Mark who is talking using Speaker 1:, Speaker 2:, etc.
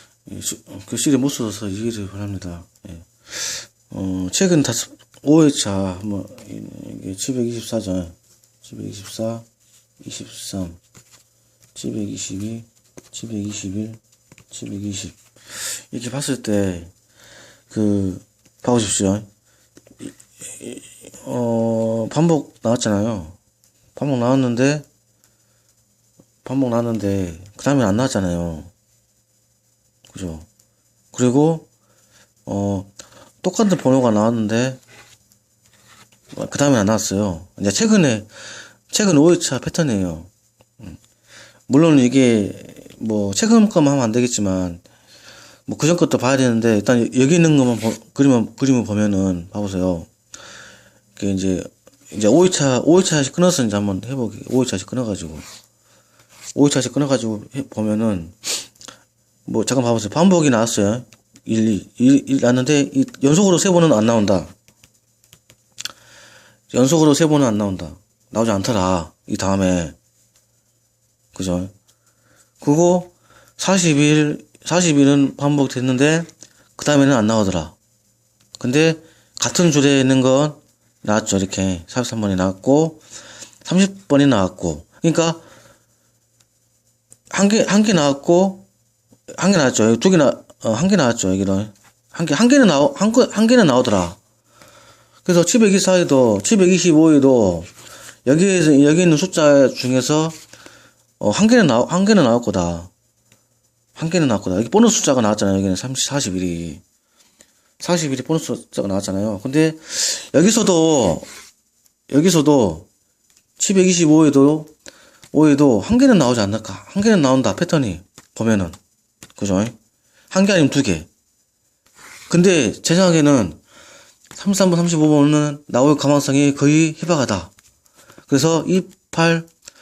Speaker 1: 이 수- 어, 교실에 못 써서 이해를 바랍니다. 예. 어, 최근 다섯 5회차 뭐 이- 이게 724죠. 724 23 722 721 720 이렇게 봤을 때 그 봐보십시오. 어 반복 나왔잖아요. 반복 나왔는데 반복 나왔는데 그 다음에 안 나왔잖아요. 그죠? 그리고 어 똑같은 번호가 나왔는데 그 다음에 안 나왔어요. 이제 최근에 최근 5회차 패턴이에요. 음. 물론 이게 뭐 최근 것만 하면 안 되겠지만 뭐 그전 것도 봐야 되는데 일단 여기 있는 것만 보, 그림을 그림을 보면은 봐보세요. 그 이제 이제 5회차 5회차씩 끊어서 이제 한번 해보게 5회차씩 끊어가지고 5회차씩 끊어가지고 해- 보면은 뭐 잠깐 봐보세요. 반복이 나왔어요. 1, 2, 1, 1 나왔는데 이 연속으로 세 번은 안 나온다. 연속으로 세 번은 안 나온다. 나오지 않더라. 이 다음에. 그죠? 그거 40일 40일은 반복됐는데 그 다음에는 안 나오더라. 근데 같은 줄에 있는 건 나왔죠. 이렇게 43번이 나왔고 30번이 나왔고. 그러니까 한 개, 한 개 나왔고, 한 개 나왔죠. 두 개 나, 어, 한 개 나왔죠. 여기는. 한 개, 한 개는 나오, 한, 거, 한 개는 나오더라. 그래서 724에도, 725에도, 여기에서, 여기 있는 숫자 중에서, 어, 한 개는 나오, 한 개는 나올 거다. 한 개는 나올 거다. 여기 보너스 숫자가 나왔잖아요. 여기는 30, 41이. 41이 보너스 숫자가 나왔잖아요. 근데, 여기서도, 여기서도, 725에도, 5에도 한 개는 나오지 않을까? 한 개는 나온다, 패턴이. 보면은. 그죠? 한 개 아니면 두 개. 근데 제 생각에는 33번, 35번은 나올 가능성이 거의 희박하다. 그래서 28,